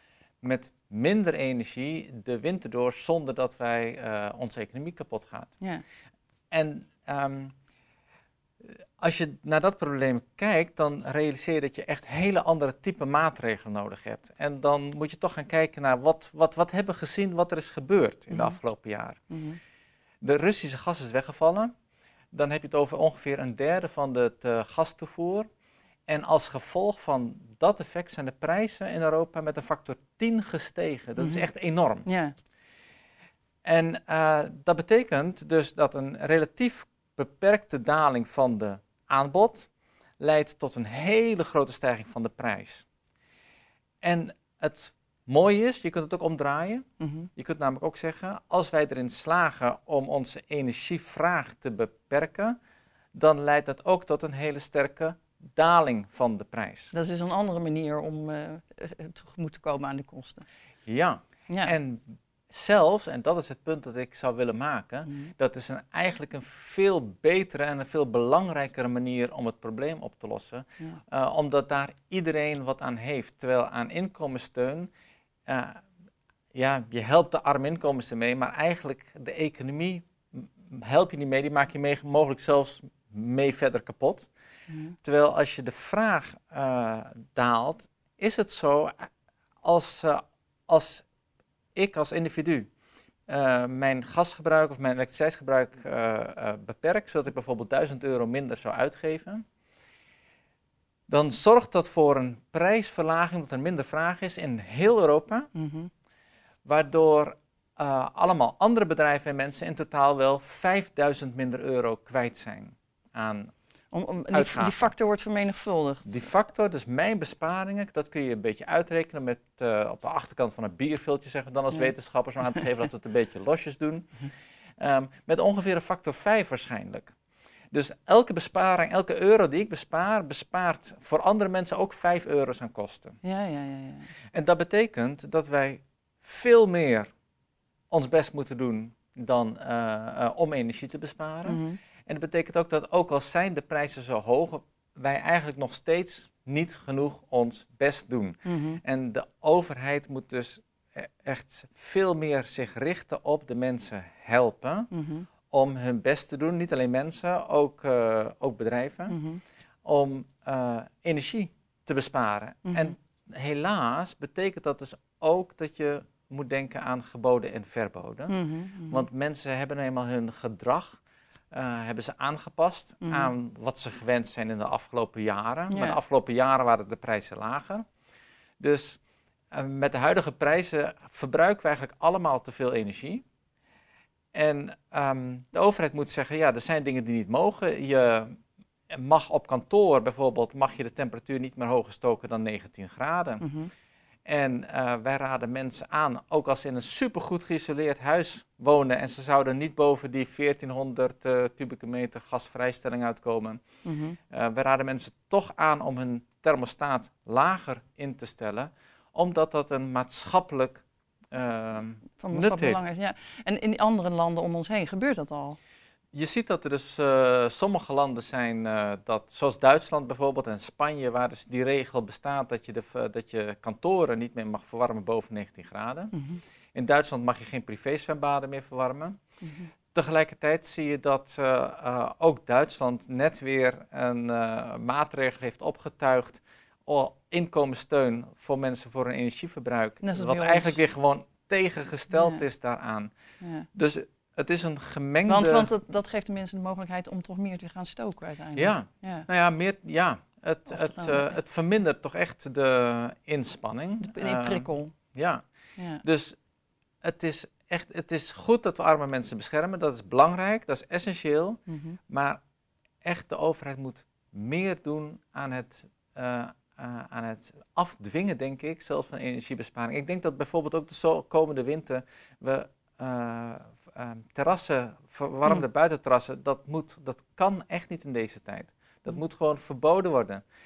met minder energie de winter door zonder dat wij uh, onze economie kapot gaat. Ja. En um, als je naar dat probleem kijkt, dan realiseer je dat je echt hele andere type maatregelen nodig hebt. En dan moet je toch gaan kijken naar wat, wat, wat hebben we gezien, wat er is gebeurd in mm -hmm. de afgelopen jaren. Mm -hmm. De Russische gas is weggevallen. Dan heb je het over ongeveer een derde van het uh, gastoevoer. En als gevolg van dat effect zijn de prijzen in Europa met een factor 10 gestegen. Dat mm -hmm. is mhm. echt enorm. Ja. En uh, dat betekent dus dat een relatief beperkte daling van de aanbod leidt tot een hele grote stijging van de prijs. En het mooie is, je kunt het ook omdraaien. Mm -hmm. Je kunt namelijk ook zeggen, als wij erin slagen om onze energievraag te beperken, dan leidt dat ook tot een hele sterke daling van de prijs. Dat is een andere manier om uh, tegemoet te komen aan de kosten. Ja. ja, en zelfs, en dat is het punt dat ik zou willen maken, Mhm. dat is een, eigenlijk een veel betere en een veel belangrijkere manier om het probleem op te lossen. Ja. Uh, omdat daar iedereen wat aan heeft. Terwijl aan inkomenssteun, uh, ja, je helpt de arme inkomsten mee, maar eigenlijk de economie help je niet mee, die maak je mee, mogelijk zelfs mee verder kapot. Terwijl als je de vraag uh, daalt, is het zo als, als ik als individu uh, mijn gasgebruik of mijn elektriciteitsgebruik beperk, zodat ik bijvoorbeeld 1000 euro minder zou uitgeven, dan zorgt dat voor een prijsverlaging, omdat er minder vraag is in heel Europa, Mm -hmm. waardoor allemaal andere bedrijven en mensen in totaal wel 5000 minder euro kwijt zijn aan om, om die, die, factor wordt vermenigvuldigd. Die factor, dus mijn besparingen, dat kun je een beetje uitrekenen met uh, op de achterkant van een bierviltje, zeggen we dan als ja. wetenschappers, om aan te geven dat we het een beetje losjes doen. Um, met ongeveer een factor 5 waarschijnlijk. Dus elke besparing, elke euro die ik bespaar, bespaart voor andere mensen ook 5 euro's aan kosten. Ja, ja, ja, ja. En dat betekent dat wij veel meer ons best moeten doen dan uh, uh, om energie te besparen. Mm -hmm. En dat betekent ook dat ook al zijn de prijzen zo hoog, wij eigenlijk nog steeds niet genoeg ons best doen. Mm -hmm. En de overheid moet dus echt veel meer zich richten op de mensen helpen mm -hmm. om hun best te doen. Niet alleen mensen, ook, uh, ook bedrijven. Mm -hmm. Om uh, energie te besparen. Mhm. En helaas betekent dat dus ook dat je moet denken aan geboden en verboden. Mhm, Want mensen hebben eenmaal hun gedrag uh, hebben ze aangepast Mhm. aan wat ze gewend zijn in de afgelopen jaren. Ja. Maar de afgelopen jaren waren de prijzen lager. Dus uh, met de huidige prijzen verbruiken we eigenlijk allemaal te veel energie. En um, de overheid moet zeggen, ja, er zijn dingen die niet mogen. Je mag op kantoor bijvoorbeeld, mag je de temperatuur niet meer hoger stoken dan 19 graden. Mhm. En uh, wij raden mensen aan, ook als ze in een supergoed geïsoleerd huis wonen en ze zouden niet boven die 1400 uh, kubieke meter gasvrijstelling uitkomen. Uh, wij raden mensen toch aan om hun thermostaat lager in te stellen, omdat dat een maatschappelijk ehm, Van nut maatschappelijk heeft. belang is. Ja. En in andere landen om ons heen gebeurt dat al. Je ziet dat er dus uh, sommige landen zijn, uh, dat, zoals Duitsland bijvoorbeeld en Spanje, waar dus die regel bestaat dat je, de, uh, dat je kantoren niet meer mag verwarmen boven 19 graden. Mhm. In Duitsland mag je geen privézwembaden meer verwarmen. Mhm. Tegelijkertijd zie je dat ook Duitsland net weer een maatregel heeft opgetuigd. Inkomenssteun voor mensen voor hun energieverbruik. Wat eigenlijk weer gewoon tegengesteld Ja. is daaraan. Ja. Dus het is een gemengde... Want, want dat, dat geeft de mensen de mogelijkheid om toch meer te gaan stoken uiteindelijk. Ja, ja. nou ja, meer, ja. Het, het, eh, het vermindert toch echt de inspanning. De, die Eh, prikkel. ja, Ja. dus het is echt het is goed dat we arme mensen beschermen. Dat is belangrijk, dat is essentieel. Mhm. Maar echt, de overheid moet meer doen aan het, eh, eh, aan het afdwingen, denk ik, zelfs van energiebesparing. Ik denk dat bijvoorbeeld ook de komende winter we ehm, terrassen, verwarmde Mm. buitenterrassen, dat, moet, dat kan echt niet in deze tijd. Dat Mm. moet gewoon verboden worden.